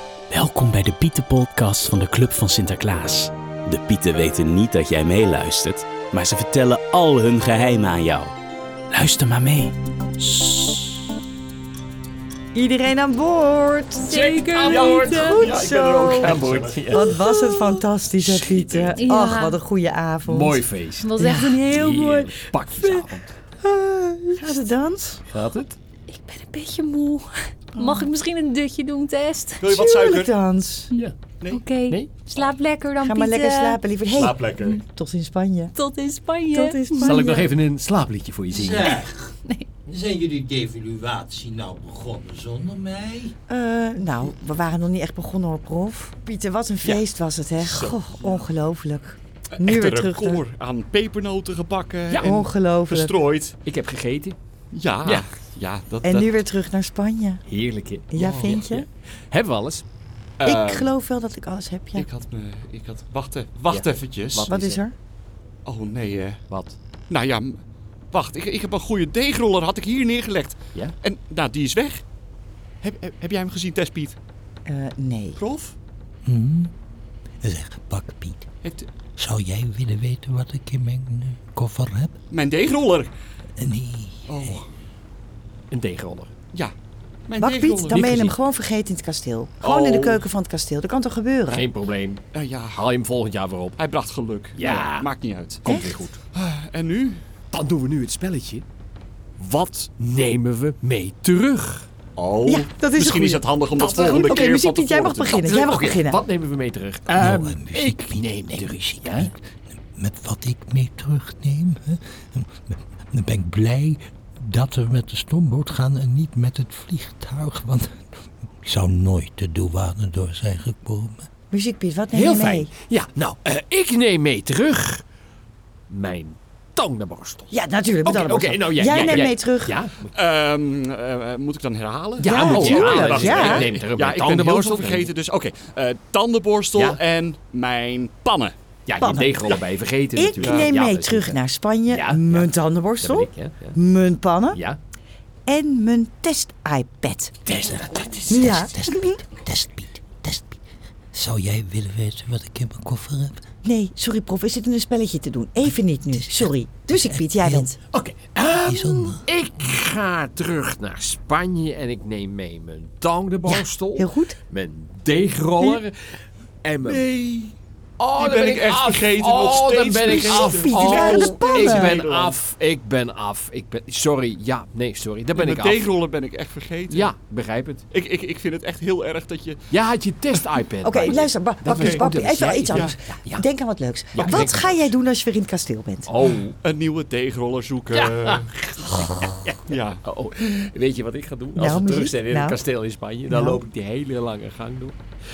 welkom bij de Pietenpodcast van de Club van Sinterklaas. De Pieten weten niet dat jij meeluistert, maar ze vertellen al hun geheimen aan jou. Luister maar mee. Iedereen aan boord. Zeker aan boord. weten. Goed Ja, ik ben er zo. ook aan boord. Ja. Wat was het fantastisch, hè, Pieter? Schitterend. Ach, wat een goede avond. Mooi feest. Dat was echt een heel mooi. pakjesavond. Ah, Gaat het dans? Gaat het? Ik ben een beetje moe. Mag ik misschien een dutje doen, Test? Wil je wat Tuurlijk suiker? dans. Ja. Oké. Nee? Slaap lekker dan, Ga maar Pieter. lekker slapen, liever. Hey, mm, Slaap lekker. tot in Spanje. Tot in Spanje. Tot in Spanje. Zal ik nog even een slaapliedje voor je zingen? Zeg, zijn jullie devaluatie nou begonnen zonder mij? Eh, nou, we waren nog niet echt begonnen hoor, prof. Pieter, wat een feest was het, hè? Goh, ongelooflijk. Nu Echt weer een terug. record aan pepernoten gebakken Ja. naar- en Ongelooflijk. verstrooid. Ik heb gegeten. Ja, Ja. ja. dat, En dat- nu weer terug naar Spanje. Heerlijk, hè? Ja, vind ja. je? Hebben we alles? eh, Ik geloof wel dat ik alles heb, ja. ik had me... Ik had... Wacht, e- wacht Ja. eventjes. Wat? Wat is er? Oh, nee, eh. Wat? Nou ja, m- wacht. Ik, ik heb een goede deegroller, had ik hier neergelegd. Ja? En, nou, die is weg. Heb, heb, heb jij hem gezien, Tespiet? Eh, nee. Prof? Hmm. Zeg, pak Piet, Heeft zou jij willen weten wat ik in mijn eh, koffer heb? mijn deegroller. Nee. Oh, Een deegroller. ja. Mijn Bakpiet, deegroller. dan ben je hem gezien. gewoon vergeten in het kasteel. Gewoon in de Oh. keuken van het kasteel. Dat kan toch gebeuren? Geen probleem. Eh, ja, Haal je hem volgend jaar weer op. hij bracht geluk. Ja. Nee, maakt niet uit. Eh, Komt weer goed. En nu? Dan doen we nu het spelletje. Wat nemen we mee terug? Oh, Ja, dat is een misschien goeie. is het handig om dat, is een volgende goeie. Oké, keer muziek, van Piet, jij mag tevoren te- beginnen. Jij mag Oké, beginnen. Wat nemen we mee terug? Nou, Ehm, een muziek ik niet. neem Nee, terug. muziek ja. niet. Met wat ik mee terugneem, hè, dan ben ik blij dat we met de stoomboot gaan en niet met het vliegtuig. Want ik zou nooit de douane door zijn gekomen. Muziek, Piet, wat neem Heel je mee? fijn. Ja, nou, eh, ik neem mee terug mijn tandenborstel. Ja, natuurlijk. met Oké, alle oké, boodschap. nou jij, jij jij neemt jij- mee terug. Ja, Ehm, eh, eh, moet ik dan herhalen? Oh, ja, Ja, moet je tuurlijk, halen. Wacht, ja. Ik neem terug Ja, mijn ik ben heel veel tandenborstel. vergeten. Dus oké, Eh, tandenborstel Ja. en mijn pannen. Ja, die Pannen. deegrol erbij vergeten Ik natuurlijk. neem Ja, mee dat is terug niet, naar Spanje Ja, mijn ja. tandenborstel, Dat ben ik, ja, ja. mijn pannen Ja, en mijn test-iPad. Test, test, Ja. test, Piet, test, Piet, test, Piet. Zou jij willen weten wat ik in mijn koffer heb? Nee, sorry prof, we zitten een spelletje te doen. Even niet nu, sorry. Dus ik Piet, jij bent. oké. ehm, Bijzonder. ik ga terug naar Spanje en ik neem mee mijn tandenborstel. Heel goed. Mijn deegroller en mijn Nee. Oh, Die dan ben ik echt af. vergeten, Oh, nog dan steeds ben ik vergeten. af. Piet, het Oh, waren de ik pannen. ben af. Ik ben af. Ik ben... Sorry. Ja, nee, sorry. Daar ben Mijn ik af. deegrollen ben ik echt vergeten. Ja, begrijp het. Ik, ik, ik vind het echt heel erg dat je... Jij had je test-iPad. Oké, bij je. luister, ba Dat Bakpiet, weet ik ook, Bakpiet, dat even jij- iets anders. Ja, ja. Denk aan wat leuks. Ja, ik denk wat ga jij doen als je weer in het kasteel bent? Oh. Een nieuwe deegroller zoeken. Ja. ja. Oh, oh. weet je wat ik ga doen? Als Nou, we terug muziek. zijn in Nou. het kasteel in Spanje, dan Nou. loop ik die hele lange gang door.